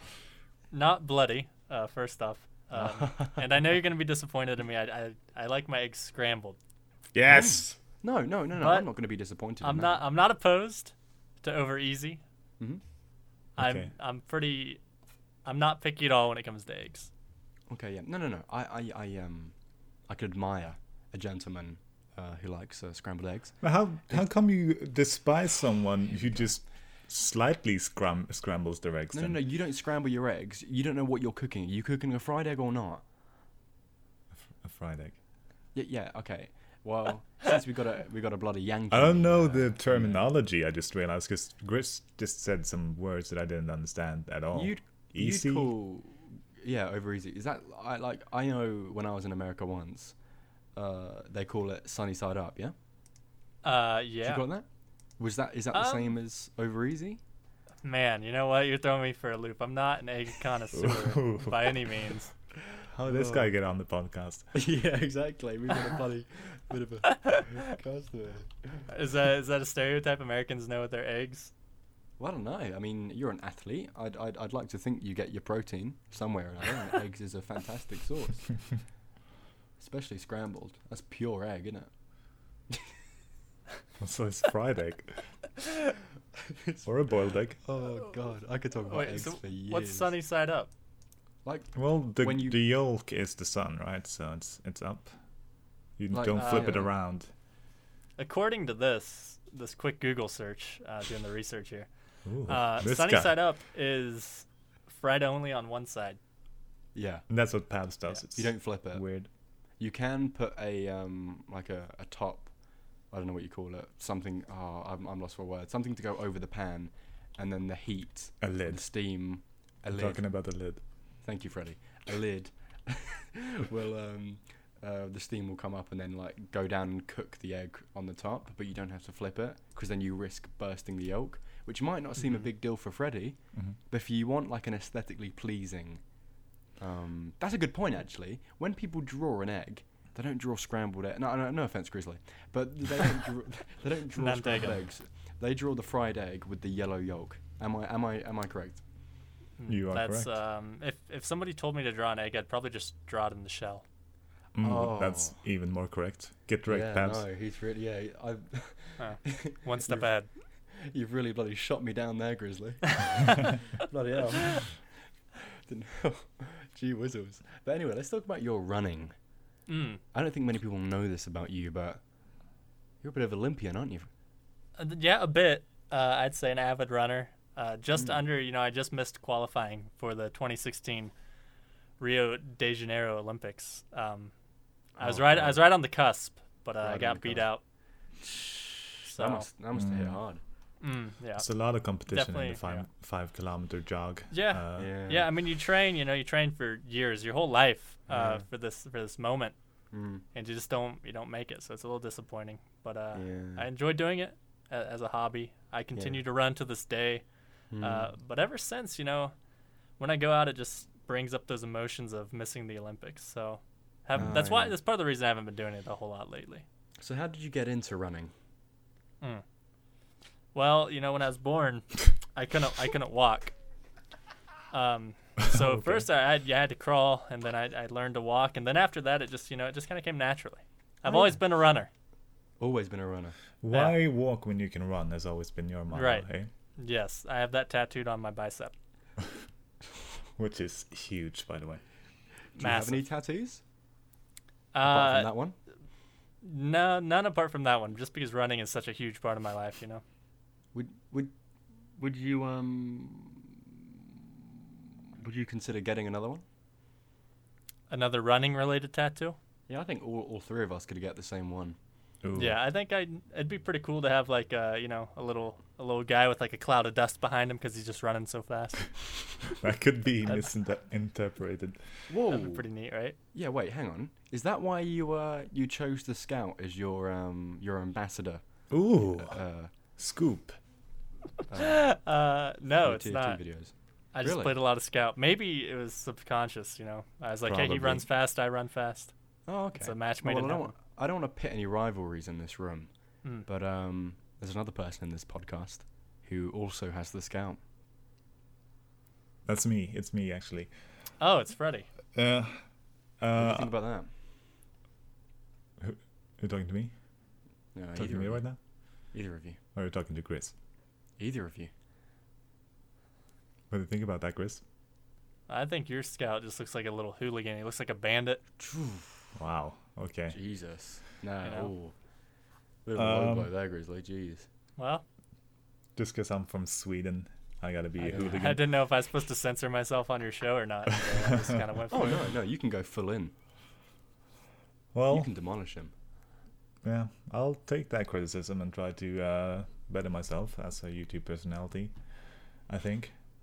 Not bloody. Uh, first off, um, Uh, and I know you're gonna be disappointed in me. I I, I like my eggs scrambled. Yes. hmm. No, no, no, no. But I'm not going to be disappointed. I'm in not I'm not opposed to over easy. Mhm. Okay. I'm I'm pretty. I'm not picky at all when it comes to eggs. That. Okay, yeah. No, no, no. I, I, I, um, I could admire a gentleman uh, who likes uh, scrambled eggs. But How how come you despise someone who just slightly scrum scrambles their eggs? No, no, then? no. You don't scramble your eggs. You don't know what you're cooking. Are you cooking a fried egg or not? A fried egg. Yeah, yeah. Okay. Well, since we got a we got a bloody Yankee. I don't know uh, the terminology. I just realized because Chris just said some words that I didn't understand at all. You'd Easy. You'd call, yeah, over easy. Is that I like? I know when I was in America once, uh, they call it sunny side up. Yeah. Uh, Did yeah. You got that? Was that is that the Um, same as over easy? Man, you know what? You're throwing me for a loop. I'm not an egg connoisseur Ooh. by any means. How did this Oh. guy get on the podcast? yeah, exactly. We've got a funny bit of a castaway. Is that is that a stereotype? Americans know what their eggs. Well, I don't know. I mean, you're an athlete. I'd, I'd, I'd like to think you get your protein somewhere or another. and eggs is a fantastic source, especially scrambled. That's pure egg, isn't it? so it's fried egg or a boiled egg. Oh God, I could talk about Wait, eggs so for years. what's sunny side up? Like, Well, the When you- the yolk is the sun, right? So it's it's up. You Like, don't flip it uh, around. According to this this quick Google search, uh, doing the research here, Ooh, uh, this sunny guy. side up is fried only on one side. yeah, And that's what Pabs does. It's you don't flip it. weird. You can put a um like a, a top, I don't know what you call it, something. Oh, I'm, I'm lost for a word. Something to go over the pan, and then the heat, A and lid. steam, a lid. Talking about a lid. Thank you, Freddie. A lid will um uh, the steam will come up and then like go down and cook the egg on the top, but you don't have to flip it because then you risk bursting the yolk, which might not seem a big deal for Freddie, Mhm. but if you want like an aesthetically pleasing, um, that's a good point actually. When people draw an egg, they don't draw scrambled egg. No, no, no offense, Grizzly, but they don't draw, they don't draw None scrambled taken. eggs. They draw the fried egg with the yellow yolk. Am I am I am I correct? Hmm, You are That's correct. um, if if somebody told me to draw an egg, I'd probably just draw it in the shell. Mm, That's Oh. even more correct. Get right, yeah, Pabs. no, he's really yeah. I've Uh, one step You're- ahead. You've really bloody shot me down there, Grizzly. bloody hell. Didn't know. Gee whizzles. But anyway, let's talk about your running. Mm. I don't think many people know this about you, but you're a bit of Olympian, aren't you? Uh, th- Yeah, a bit. Uh, I'd say an avid runner. Uh, just Mm. under, you know, I just missed qualifying for the 2016 Rio de Janeiro Olympics. Um, I was Oh, right. God. I was right on the cusp, but uh, Right I on got the beat cusp. out. Oh, That So, must, that must have hit Mm. hard. mm, yeah, It's a lot of competition in Definitely, the five yeah. five kilometer jog. Yeah. Uh, yeah. yeah. I mean, you train. You know, you train for years, your whole life, uh, Yeah. for this for this moment, Mm, and you just don't you don't make it. So it's a little disappointing. But uh, yeah. I enjoy doing it a- as a hobby. I continue to run to this day. Mm. Uh, but ever since, you know, when I go out, it just brings up those emotions of missing the Olympics. So have, Ah, that's why yeah. that's part of the reason I haven't been doing it a whole lot lately. so how did you get into running? Well, you know, when I was born, I couldn't I couldn't walk. Um, so Okay. first I had, yeah, I had to crawl, and then I, I learned to walk, and then after that, it just you know it just kind of came naturally. I've Oh, always yeah. been a runner. Always been a runner. Why walk when you can run has always been your motto, Right. eh? Yes, I have that tattooed on my bicep. Which is huge, by the way. Do you have any Massive. tattoos? Apart from Uh, that one? no, none apart from that one. Just because running is such a huge part of my life, you know. Would would would you um would you consider getting another one? Another running related tattoo. Yeah, I think all, all three of us could get the same one. Ooh. Yeah, I think I would it'd be pretty cool to have like uh you know a little a little guy with like a cloud of dust behind him because he's just running so fast. That could be misinterpreted. Whoa. That'd be pretty neat, right? Yeah, wait, hang on. Is that why you uh you chose the scout as your um your ambassador? Ooh, Uh, scoop. Uh no, for it's TFT not. videos. I just Really? played a lot of scout. Maybe it was subconscious, you know. I was like, hey, Probably. he runs fast, I run fast. Oh, okay. It's a match Well, made I in don't heaven. want, I don't want to pit any rivalries in this room, Mm. but um there's another person in this podcast who also has the scout. That's me. It's me actually. Oh, it's Freddy. Uh, What do you uh, think about that? you're talking to me? No, Talking to me of right you. now? Either of you. Or you're talking to Chris? Either of you. What do you think about that, Chris? I think your scout just looks like a little hooligan. He looks like a bandit. Wow. Okay. Jesus. No. You know? ooh. Bit of a low Um, blow there, Grizzly. Jeez. Well, Just 'cause I'm from Sweden, I gotta be I a don't know. I hooligan. didn't know if I was supposed to censor myself on your show or not. So I just kind of went Oh for it. no, no, you can go full in. You Well, can demolish him. yeah, I'll take that criticism and try to uh, better myself as a YouTube personality. I think